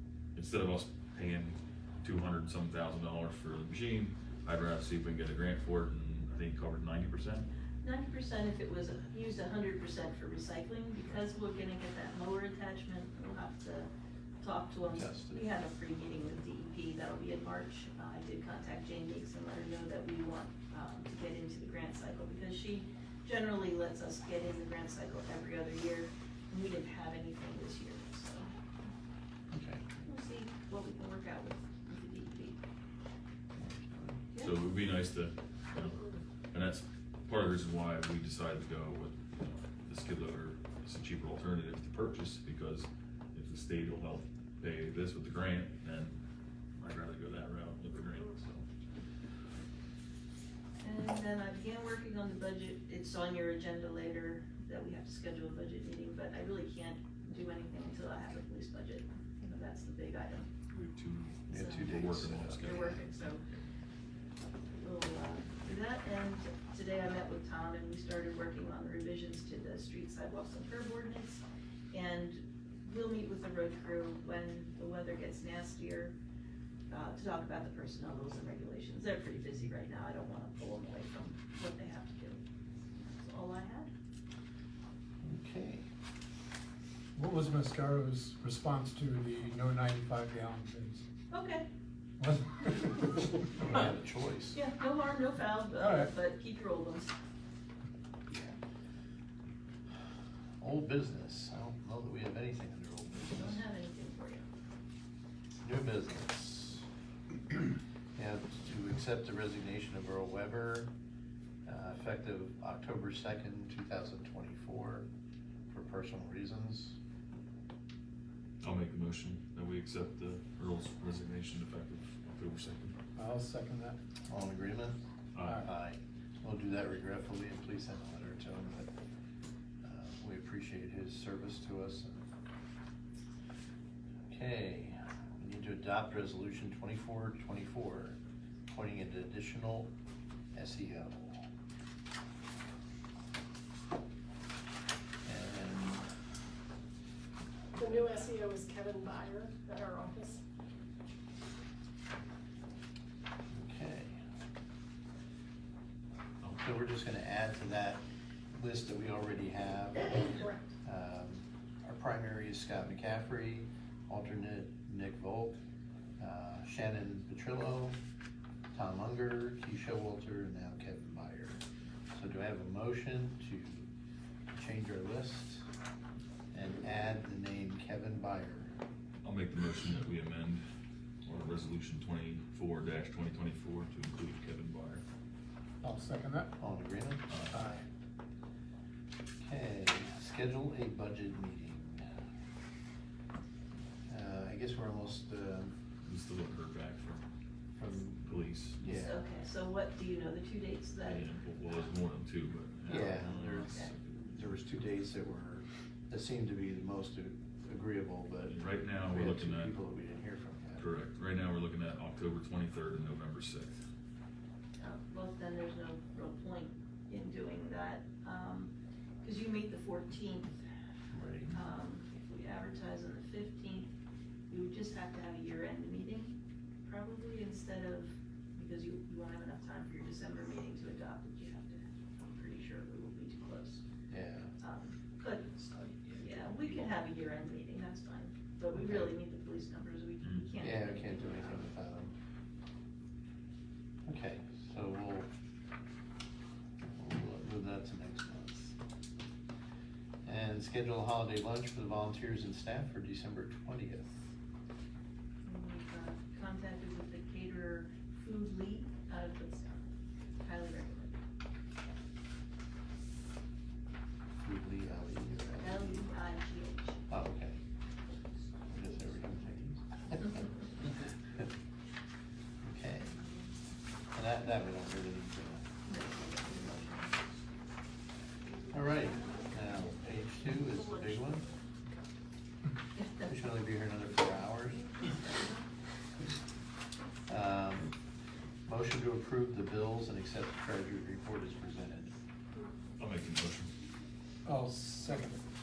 instead of us paying two hundred some thousand dollars for the machine, I'd rather see if we can get a grant for it and I think it covered ninety percent. Ninety percent if it was used hundred percent for recycling, because we're gonna get that mower attachment, we'll have to talk to them. Test it. We have a free meeting with DEP, that'll be in March, Uh, I did contact Jane Meeks and let her know that we want, um, to get into the grant cycle, because she generally lets us get in the grant cycle every other year, and we didn't have anything this year, so Okay. we'll see what we can work out with, with the E DEP. So it would be nice to, you know, and that's part of the reason why we decided to go with, you know, the skid loader. It's a cheaper alternative to purchase because if the state will help pay this with the grant, then I'd rather go that route with the grant, so. And then I began working on the budget, it's on your agenda later, that we have to schedule a budget meeting, but I really can't do anything until I have a police budget, you know, that's the big item. We have two, Yeah, two we're dates. working on They're scheduling. working, so we'll, uh, do that, and today I met with Tom and we started working on the revisions to the street sidewalks and curb ordinance. And we'll meet with the road crew when the weather gets nastier, uh, to talk about the personnel rules and regulations. They're pretty busy right now, I don't wanna pull them away from what they have to do. That's all I have. Okay. What was Mascaro's response to the no ninety-five gallon Okay, things? We don't have a choice. yeah, no harm, no foul, All but, right. but keep your old ones. Yeah. Old business. I don't know that we have anything under old Don't business. have anything for you. New business. Have to accept the resignation of Earl Weber, uh, effective October second, two thousand twenty-four, for personal reasons. I'll make the motion that we accept the Earl's resignation effective October second. I'll second that. All in agreement? Aye. Aye. We'll do that regretfully, and please send a letter to him that, uh, we appreciate his service to us. Okay, we need to adopt resolution twenty-four twenty-four, appointing an additional E SEO. And The new SEO is Kevin Byer at our office. Okay. So we're just gonna add to that list that we already have. Correct. Um, Our primary is Scott McCaffrey, alternate Nick Volk, uh, Shannon Petrillo, Tom Unger, Keisha Walter, and now Kevin Meyer. So do I have a motion to change our list and add the name Kevin Meyer? I'll make the motion that we amend our resolution twenty-four twenty twenty-four to include Kevin Byer. I'll second that. All in agreement? Aye. Okay, schedule a budget meeting. Uh, I guess we're almost, um, We still haven't heard back from from, police. yeah. Okay, so what, do you know the two dates of that? Oh, And, Well, there's more than two, but. Yeah, Uh, there's- There was two dates that were, that seemed to be the most agreeable, but. Right now, we're we had looking two at- People that we didn't hear from yet. Correct. Right now, we're looking at October twenty-third and November sixth. Uh, Well, then there's no real point in doing that, um, cause you meet the fourteenth, Right. um, if we advertise on the fifteenth, you would just have to have a year-end meeting, probably instead of, because you, you won't have enough time for your December meeting to adopt it, you have to, I'm pretty sure we will be too close. Yeah. Um, but, yeah, we can have a year-end meeting, that's fine, but we really need the police numbers, we we can't. Yeah, we can't do anything without them. Okay, so we'll, we'll move that to next month. And schedule a holiday lunch for the volunteers and staff for December twentieth. And We've uh, contacted with the caterer Food League out of Kutztown. Highly recommend. Weekly, uh, year L end. U I G H. Oh, okay. I guess every time I use. Okay. And that, that we don't really need to. All right, now, page two is the big one. We should only be here another four hours. Um, Motion to approve the bills and accept the treasurer's report as presented. I'll make the motion. I'll second it.